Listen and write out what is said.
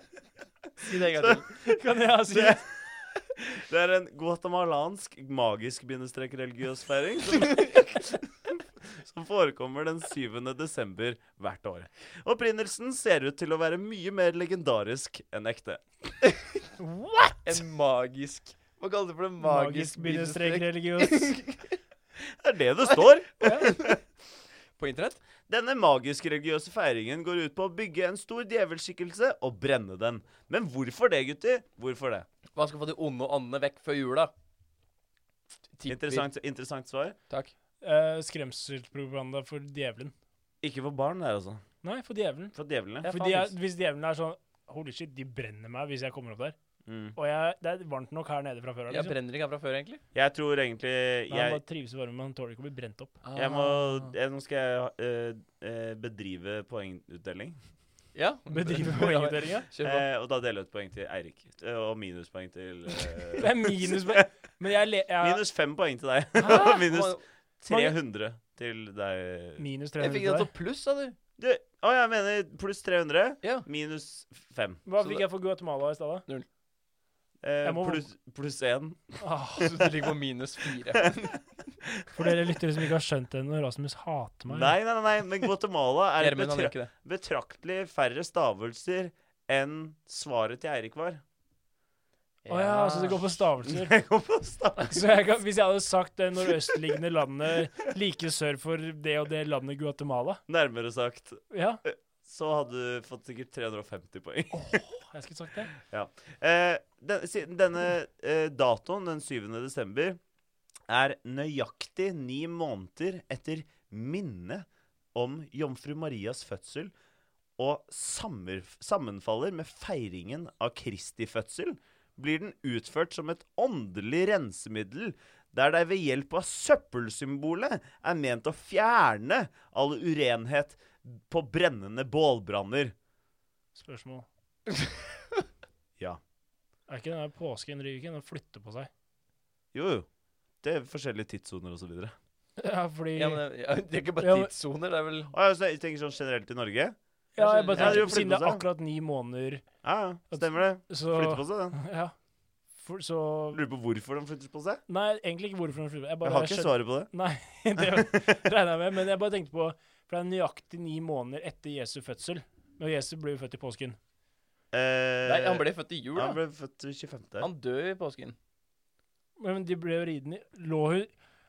det en gang til. Kan jeg si Det- Det er en guatemalansk magisk-religiøs feiring som, som forekommer den 7. desember hvert år. Opprinnelsen ser ut til å være mye mer legendarisk enn ekte. What?! En magisk Hva kaller du for det? Magisk bindestrek religiøs. Det er det det står. På internett? Denne magisk-religiøse feiringen går ut på å bygge en stor djevelskikkelse og brenne den. Men hvorfor det, gutter? Hvorfor det? Man skal få de onde åndene vekk før jula. Tipper. Interessant, interessant svar. Takk. Eh, Skremselspropaganda for djevelen. Ikke for barn der, altså. Nei, for djevelen. For djevlene. Ja, For faen, de er, Nils. hvis djevelen er sånn Holy shit, de brenner meg hvis jeg kommer opp der. Mm. Og jeg, det er varmt nok her nede fra før av. Jeg Liksom. brenner ikke her fra før, egentlig. Jeg tror egentlig Nei, Han jeg, bare trives i varmen, men han tåler ikke å bli brent opp. jeg må Ah. jeg, Nå skal jeg eh, eh, bedrive poengutdeling. Ja. Bedriver poengutdelinga. Kjør på. Eh, og da deler jeg ut poeng til Eirik. Eh, og minuspoeng til eh, Det er minus Men jeg, le, jeg Minus fem poeng til deg. Hæ? Minus Hva- 300 til deg. Minus Jeg 300 fikk det der. til pluss, sa du. Du, å, jeg mener pluss 300. Ja. Minus 5. Hva Så fikk det- jeg for Guatemala i stad, da? Eh, Jeg må- pluss pluss 1. Ah, Så du ligger på minus fire. for dere lyttere som ikke har skjønt det ennå, Rasmus hater meg. Nei, nei, nei, nei, men Guatemala er Gjermund, han gjør betra ikke det. betraktelig færre stavelser enn svaret til Eirik var. Å ja, så det går på stavelser. Jeg går på stav- Så jeg kan, hvis jeg hadde sagt det nordøstliggende landet like sør for det og det landet Guatemala Nærmere sagt. Ja, Så hadde du fått sikkert 350 poeng. jeg skulle sagt det. Eh, den, siden denne eh, datoen, den 7. desember, er nøyaktig ni måneder etter minnet om jomfru Marias fødsel og sammer, sammenfaller med feiringen av Kristi fødsel, blir den utført som et åndelig rensemiddel, der det ved hjelp av søppelsymbolet er ment å fjerne all urenhet på brennende bålbranner. Spørsmål. Ja. Er ikke den der påsken driver ikke den og flytter på seg? Jo, jo. Det er forskjellige tidssoner og så videre. Ja, fordi Ja, men det- ja, det er ikke Ja, bare men- tidssoner, det er vel Å, ja, så jeg tenker sånn generelt i Norge? Ja, jeg bare Ja, det er jo tenker, flytte Siden det på er seg. akkurat ni måneder, Ja, ja. Stemmer det. så Flytter på seg, den. Ja. For, så Lurer på hvorfor den flytter på seg. Nei, egentlig ikke hvorfor den flytter på seg. Jeg har ikke svaret på det. Nei, det regner jeg med. Men jeg bare tenkte på For det er nøyaktig ni måneder etter Jesu fødsel. Når Jesu ble født i påsken. Eh, Nei, han ble født i jul, han da. ble født 25. Han dør i påsken. Men de ble jo ridende i Lå hun